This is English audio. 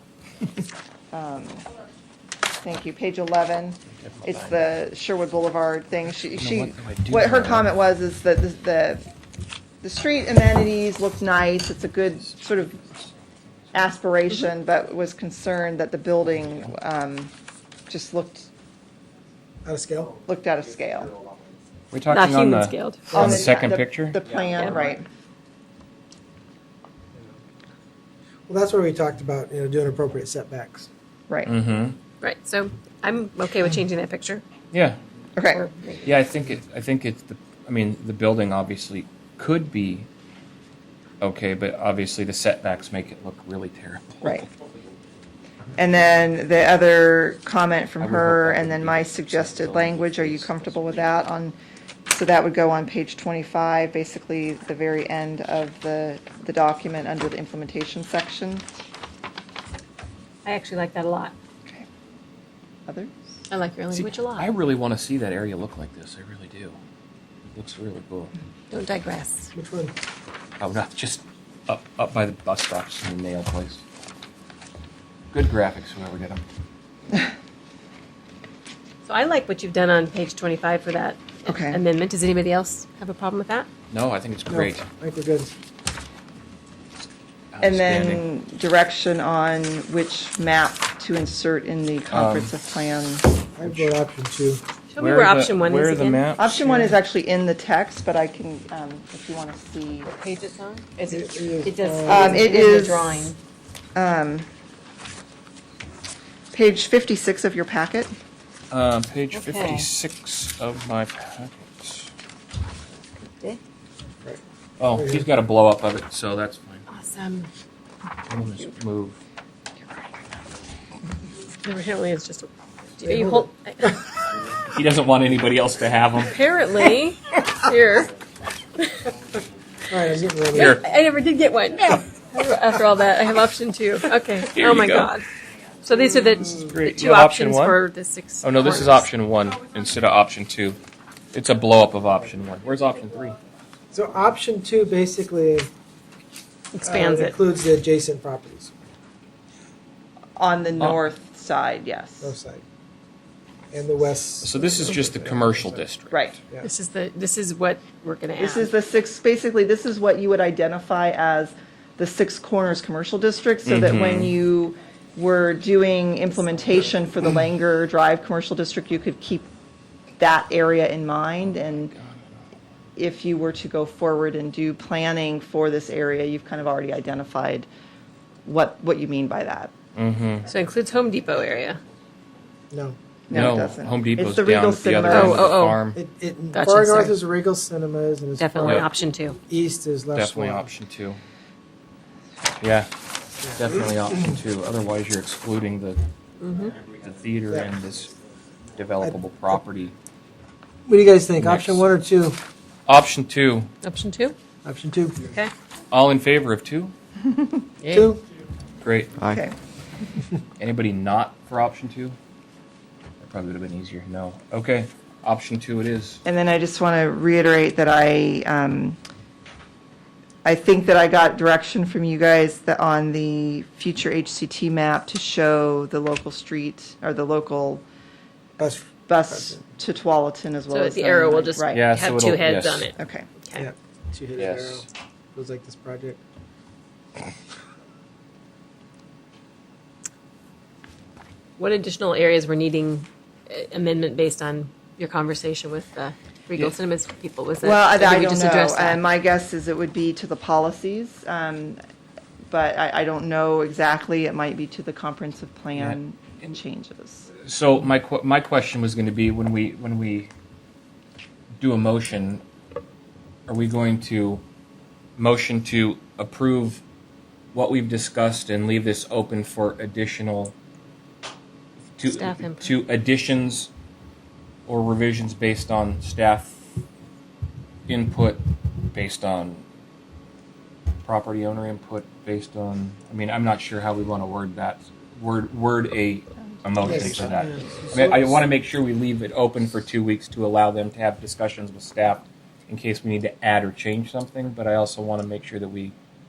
Faith. thank you, page 11. It's the Sherwood Boulevard thing. She, she, what? No, I do what her know. comment was is that the, the, the street amenities look nice. It's a good sort of aspiration, but was concerned that the building, um, just looked, Out of scale? looked out of scale. We're Not talking on human the, scaled. on the second picture? The plan, Yeah. right. Well, that's where we talked about, you know, doing appropriate setbacks. Right. Mm-hmm, Right, so I'm okay with changing that picture. yeah. Okay. Or- Yeah, I think it, I think it's the, I mean, the building obviously could be okay, but obviously the setbacks make it look really terrible. Right. And then the other comment from I would her, hope that and then would my be suggested something language, are you that's- comfortable with that on, so that would go on page 25, basically the very end of the, the document under the implementation section. I actually like that a lot. Okay. Others? I like your language a I lot. really want to see that area look like this. I really do. It looks really cool. Don't digress. Which one? Oh, not just up up by the bus stops in the nail place. Good graphics, whoever did them. So I like what you've done on page 25 for that Okay. amendment. Does anybody else have a problem with that? No, I think it's No, great. I think we're good. And Outstanding. then direction on which map to insert in the Um, comprehensive plan. I vote option two. Show me where are the- option one where is are the again. maps? Option one is here? actually in the text, but I can, um, if you want to see. Page it's on? Is It is, It does. Um, it is. The drawing. um, Page 56 of your packet. Uh, page Okay. 56 of my packet. Right. Oh, he's got a blow up of it, so that's fine. Awesome. I'll just move. Apparently, it's just. A, Wait, you hold hold, He doesn't want anybody else to have them. apparently, here. All right, I'm getting ready. Here. I never did get one. After all that, I have option two. Okay. Here oh you my go. god. So these are the, the great. two You have option options one? for the six. Oh no, this is corners. option one instead of option two. It's a blow up of option one. Where's option three? So option two basically uh, Expands Oh, it. includes the adjacent properties, On Oh. the north side, north yes. side, and the west. So this is just the commercial district. Right. Yeah. This is the this is what we're gonna add. This is the six, basically, this is what you would identify as the Six Corners Commercial District, so that Mm-hmm. when you were doing implementation for the Mm. Langer Drive Commercial District, you could keep that area in mind, and if you were to go forward and do planning for this area, you've kind of already identified what, what you mean by that. so it includes Home Depot area. No. No, it No, doesn't. Home It's Depot's the Regal down at the Cinema. other end of Oh, the oh, oh. farm. It, it, Gotcha, far north sorry. is Regal Cinemas and as Definitely Yeah. far option two. east is Les Definitely Schwab. option two. Yeah, definitely option two. Otherwise, you're excluding the, the theater Yeah. and this developable property. What do you guys think? Option Next. one or two? Option two. Option two. Option two. Okay. All in favor of two? Two. Great. oh. Okay. Anybody not for option two? That probably would have been easier. No. Okay. Option two it is. And then I just want to reiterate that I, um, I think that I got direction from you guys that on the future HCT map to show the local street or the local Bus. bus to Tualatin as well So as. the arrow will Dunwoody. just Right. Yeah, so have two it'll- heads yes. on it. Okay. Okay. Yeah. Two hit Yes. arrow. Feels like this project. What additional areas were needing uh, amendment based on your conversation with the Regal Yeah. Cinemas people? Was that Well, I or did I we don't just address know. Uh, that? My guess is it would be to the policies, um, but I, I don't know exactly. It might be to the comprehensive plan Yeah. And- changes. So my qu- my question was going to be when we when we do a motion, are we going to motion to approve what we've discussed and leave this open for additional to Staff input. to additions or revisions based on staff input, based on property owner input, based on I mean I'm not sure how we want to word that word word a a motion Yes. for that. Yeah. I mean, I want to make sure we leave it open for two weeks to allow them to have discussions with staff in case we need to add or change something, but I also want to make sure that we